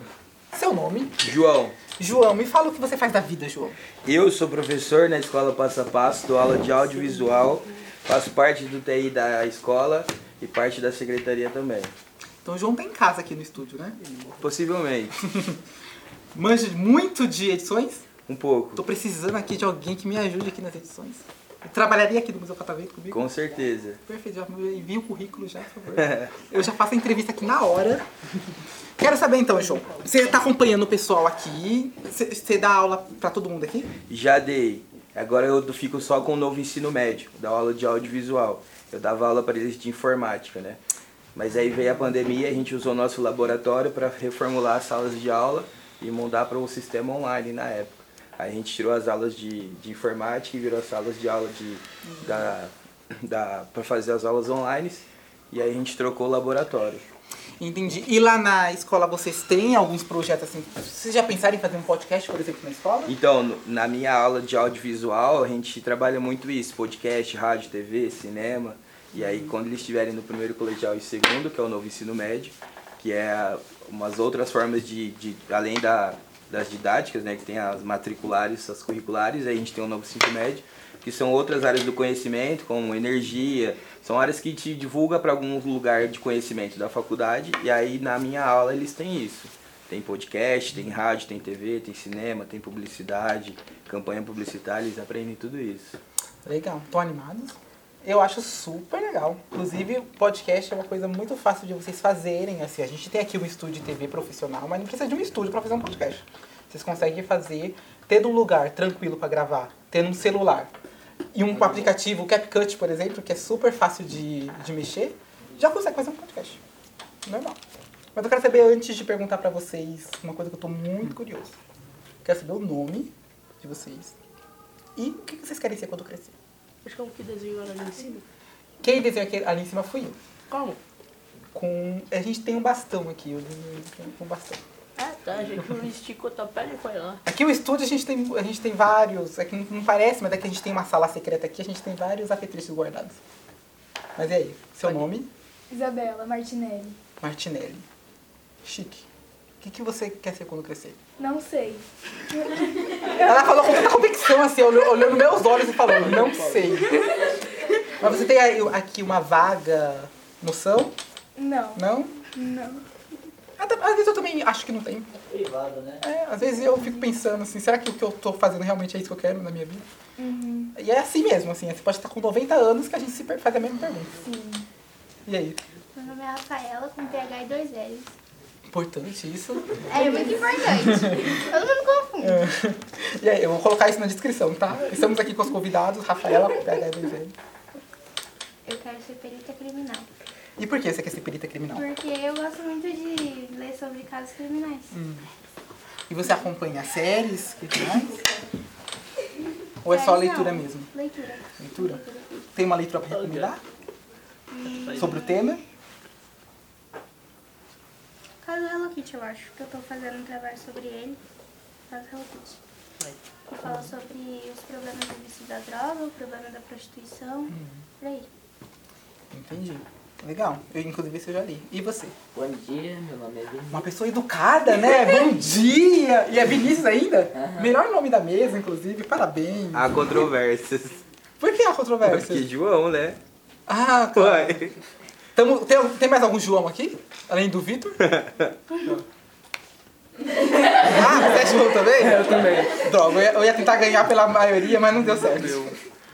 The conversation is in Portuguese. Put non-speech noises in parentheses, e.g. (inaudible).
Seu nome? João, João, me fala o que você faz da vida, João. eu sou professor na escola Passo a Passo, dou aula de audiovisual, faço parte do TI da escola e parte da secretaria também. Então, o João tá em casa aqui no estúdio, né? Possivelmente, Manja muito de edições? um Tô pouco, precisando aqui de alguém que me ajude aqui nas edições. Trabalharia aqui no Museu Catavento comigo? com certeza. Perfeito, já me envia o currículo já, por favor. Eu já faço a entrevista aqui na hora. Quero saber então, João. Você tá acompanhando o pessoal aqui? Você- Você dá aula pra todo mundo aqui? Já dei, agora eu fico só com o novo ensino médio, dou aula de audiovisual. Eu dava aula para eles de informática, né? Mas aí veio a pandemia, a gente usou nosso laboratório para reformular as salas de aula e mudar para um sistema online na época. Aí a gente tirou as aulas de, de informática e virou as salas de aula de, da, da, para fazer as aulas online. E aí a gente trocou o laboratório. Entendi. E lá na escola vocês têm alguns projetos assim? Vocês já pensaram em fazer um podcast, por exemplo, na escola? Então, no- na minha aula de audiovisual, a gente trabalha muito isso, podcast, rádio, TV, cinema. E aí, quando eles estiverem no primeiro colegial e segundo, que é o novo ensino médio, que é a- umas outras formas de, de além da, das didáticas, né, que tem as matriculares, as curriculares, aí a gente tem o novo ensino médio, que são outras áreas do conhecimento, como energia, são áreas que te divulga para algum lugar de conhecimento da faculdade, e aí na minha aula eles têm isso. Tem podcast, tem rádio, tem TV, tem cinema, tem publicidade, campanha publicitária, eles aprendem tudo isso. Legal. Estão animados? Eu acho super legal. Inclusive, podcast é uma coisa muito fácil de vocês fazerem. Assim, a gente tem aqui um estúdio de TV profissional, mas não precisa de um estúdio para fazer um podcast. Vocês conseguem fazer tendo um lugar tranquilo para gravar, tendo um celular e um aplicativo, o CapCut, por exemplo, que é super fácil de, de mexer, já consegue fazer um podcast. Normal. Mas eu quero saber, antes de perguntar para vocês, uma coisa que eu tô muito curioso. Quero saber o nome de vocês e o que vocês querem ser quando crescer. Acho que é um que desenhou ela ali em cima. Quem desenhou aqui, ali em cima fui eu. Como? Com... A gente tem um bastão aqui, eu desenhei com- com um bastão. Ah, tá. A gente não esticou tua pele e foi lá. Aqui o estúdio a gente tem, a gente tem vários, aqui não- não parece, mas é que a gente tem uma sala secreta aqui, a gente tem vários apetrechos guardados. Mas e aí, seu nome? Isabela Martinelli. Martinelli. Chique. O que, que você quer ser quando crescer? Não sei. Ela falou com tanta convicção, assim, olhou, olhou nos meus olhos e falou, não sei. Mas você tem aí aqui uma vaga noção? Não. Não? Não. Até- Às vezes eu também acho que não tem. privado, né? É, às vezes eu fico pensando assim, será que o que eu tô fazendo realmente é isso que eu quero na minha vida? Uhum. E é assim mesmo, assim, você pode estar com 90 anos que a gente se per- faz a mesma pergunta. E aí? Meu nome é Rafaela, com PH e dois L's. Importante isso. É. É muito importante. (laughs) Todo mundo confunde. (laughs) E aí, eu vou colocar isso na descrição, tá? Estamos aqui com os convidados, Rafaela, com PH e dois L. Eu quero ser perita criminal. E por que você quer ser perita criminal? Porque eu gosto muito de ler sobre casos criminais. E você acompanha séries? O que que mais? Ou é só Séries, leitura não. mesmo? Leitura. Leitura? Tem uma leitura pra recomendar? Sobre o tema? Caso Hello Kitty, eu acho que eu tô fazendo um trabalho sobre ele. Caso Hello Kitty. Que fala sobre os problemas do vício da droga, o problema da prostituição. Por aí. Entendi. Legal. Eu, inclusive, esse eu já li. E você? Bom dia, meu nome é Vinícius. Uma pessoa educada, né? (laughs) Bom dia! E é Vinícius ainda? Melhor nome da mesa, inclusive. Parabéns. Há (laughs) controvérsias. Por que a Porque controvérsia? João, (laughs) né? Ah, claro. Uai. Tamo- tem, tem mais algum João aqui? Além do (laughs) Vitor? ah, você é João também? Eu também. Droga, eu ia, eu ia tentar ganhar pela maioria, mas não deu certo.